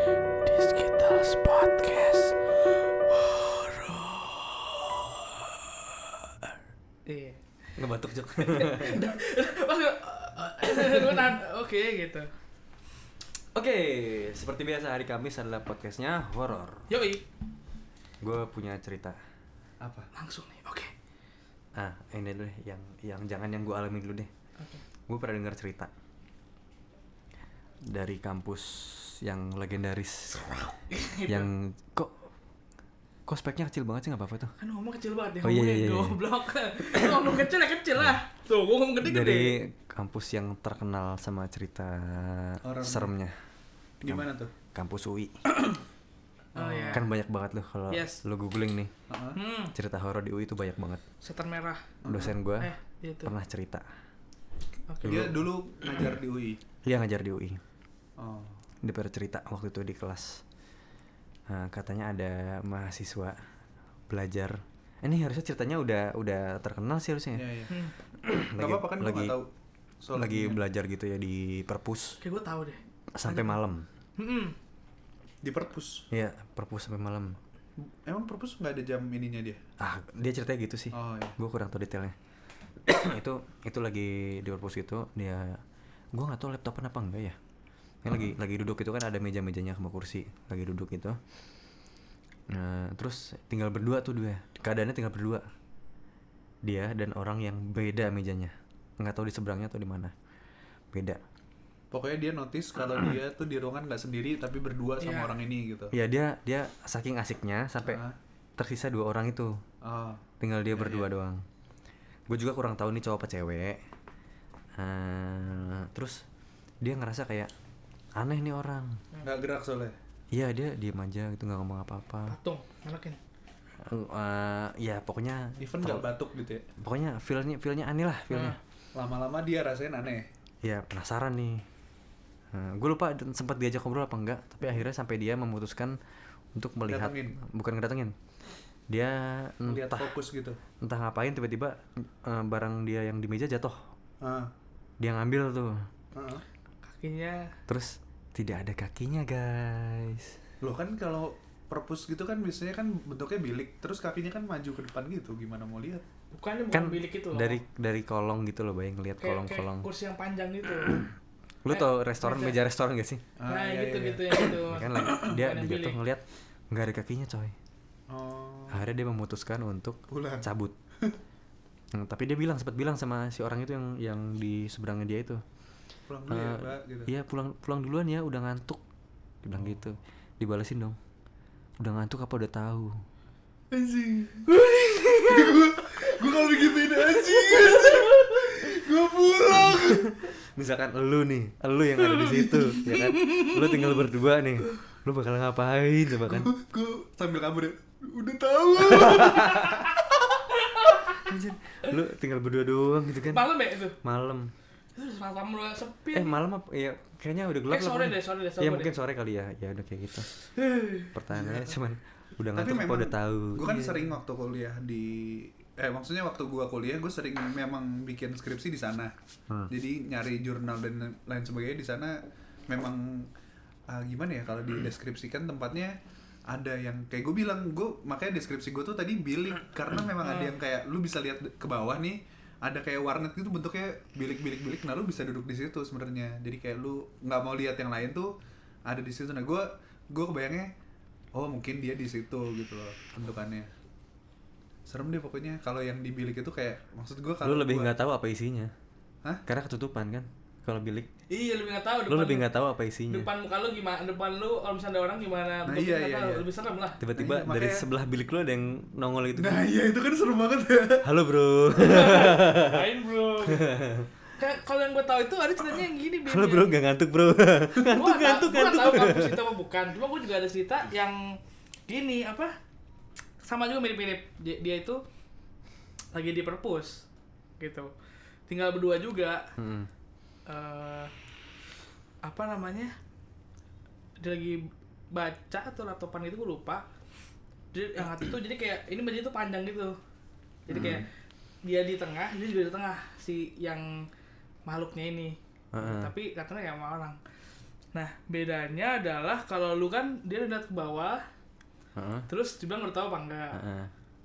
oke gitu. oke seperti biasa hari Kamis adalah podcastnya horor Yoi, gue punya cerita Apa? langsung nih, oke. ah ini dulu deh yang yang jangan yang gue alami dulu deh Oke. gue pernah dengar cerita dari kampus yang legendaris yang kok kok speknya kecil banget sih nggak apa-apa tuh Kan ngomong kecil banget ya, Oh, iya, ngomongnya iya, iya. goblok. Ngomong kecil ya kecil lah. Tuh, gue ngomong gede-gede. dari kampus yang terkenal sama cerita Horor. seremnya Gimana tuh? kampus UI Oh iya. kan banyak banget loh kalau Yes. lo googling nih Heeh. Hmm, cerita horor di UI itu banyak banget setan merah. dosen gue Eh, itu. pernah cerita Oke. Dia dulu ngajar di UI. dia ngajar di UI Oh. dia pernah cerita waktu itu di kelas Nah, katanya ada mahasiswa belajar ini harusnya ceritanya udah udah terkenal sih harusnya ya. Iya, iya. Hmm, Gak apa-apa kan lagi gua gak tahu. soal lagi belajar gitu ya di perpus kayak gue tahu deh. sampai malam Hmm, di perpus. Iya, perpus sampai malam. Emang perpus nggak ada jam ininya dia? Ah, dia ceritanya gitu sih. Oh iya. Gue kurang tahu detailnya. itu itu lagi di perpus gitu, dia gue nggak tahu laptopan apa enggak ya. Yang lagi lagi duduk itu kan ada meja-mejanya sama kursi, lagi duduk gitu. Nah, terus tinggal berdua tuh dia. Keadaannya tinggal berdua. Dia dan orang yang beda mejanya. Nggak tahu di seberangnya atau di mana. Beda. Pokoknya dia notice kalau dia tuh di ruangan nggak sendiri tapi berdua sama Iya. orang ini gitu. Ya dia dia saking asiknya sampai Ah. tersisa dua orang itu. Oh. tinggal dia Iya, berdua iya. doang gue juga kurang tahu nih cowok apa cewek Eh, terus dia ngerasa kayak aneh nih orang Nggak gerak soalnya. iya dia diem aja gitu nggak ngomong apa-apa patung, manakin. Eh, ya pokoknya Even nggak batuk gitu ya. pokoknya feelnya feelnya aneh lah feelnya Lama-lama dia rasain aneh. ya penasaran nih gue lupa sempat diajak ngobrol apa enggak tapi akhirnya sampai dia memutuskan untuk melihat Datengin. bukan ngedatengin dia Lihat entah fokus gitu. entah ngapain tiba-tiba eh, barang dia yang di meja jatuh Ah. dia ngambil tuh Ah. Kakinya terus tidak ada kakinya guys Loh kan kalau perpus gitu kan biasanya kan bentuknya bilik, terus kakinya kan maju ke depan gitu. Gimana mau lihat? bukannya bukan kan bilik itu loh. dari dari kolong gitu loh bayang ngeliat kayak, kolong-kolong kayak kursi yang panjang gitu. lu Eh, tau restoran meja. meja restoran gak sih Ah, nah, iya, gitu iya. gitu ya gitu. Ya kan dia Bukan yang dia tuh bilik. ngeliat nggak ada kakinya coy Oh. akhirnya dia memutuskan untuk Pulang. cabut Hmm, tapi dia bilang sempat bilang sama si orang itu yang yang di seberangnya dia itu Pulang dulu ya, Eh, Mbak gitu. iya pulang pulang duluan ya udah ngantuk bilang gitu dibalesin dong udah ngantuk apa udah tahu Anjing. Gue kalau begituin anjing. Gue pulang. misalkan lu nih lu yang ada di situ ya kan lu tinggal berdua nih lu bakal ngapain coba kan Gue sambil kabur ya. Udah tahu. Anjir, lu tinggal berdua doang gitu kan Malam ya itu. malam Sepi. eh malam apa ya kayaknya udah gelap Kayak lah sore deh, sore deh, ya sore mungkin deh. sore kali ya ya udah kayak gitu pertanyaannya cuman udah ngantuk apa udah tahu gue kan Iya. sering waktu kuliah di eh maksudnya waktu gua kuliah gue sering memang bikin skripsi di sana. Hmm. Jadi nyari jurnal dan lain sebagainya di sana memang ah, gimana ya kalau dideskripsikan tempatnya ada yang kayak gue bilang gue makanya deskripsi gue tuh tadi bilik karena memang ada yang kayak lu bisa lihat ke bawah nih ada kayak warnet gitu bentuknya bilik-bilik bilik nah lu bisa duduk di situ sebenarnya. Jadi kayak lu nggak mau lihat yang lain tuh ada di situ. Nah gue gue kebayangnya oh mungkin dia di situ gitu loh bentukannya. Serem deh pokoknya. Kalau yang di bilik itu kayak maksud gue kalau lu lebih nggak tahu apa isinya. Hah? karena ketutupan kan kalau bilik Iya lebih nggak tahu. lu lebih nggak tahu apa isinya Depan muka lu gimana? Depan lu kalau misalnya ada orang gimana? Nah, iya, nggak iya, tahu. iya. Lebih serem lah. tiba-tiba Nah, iya, dari makanya- sebelah bilik lu ada yang nongol gitu nah iya itu kan serem banget ya halo bro Lain bro. Kayak kalau yang gue tahu itu ada ceritanya yang gini. Bin. halo bro gak ngantuk bro Gua ngantuk ngantuk nggak tahu- gua nggak ngantuk tahu kampus itu apa bukan. Cuma gue juga ada cerita yang gini apa? Sama juga mirip-mirip. Dia, dia itu lagi di perpus gitu. Tinggal berdua juga. Hmm. Eh apa namanya? Dia lagi baca atau laptopan gitu gue lupa. Jadi yang satu tuh jadi kayak ini bajunya tuh panjang gitu. Jadi kayak dia di tengah, dia juga di tengah si yang makhluknya ini. Heeh. Tapi katanya kayak sama orang. Nah, bedanya adalah kalau lu kan dia lihat ke bawah, Heeh. terus dibilang udah tahu apa enggak. Heeh.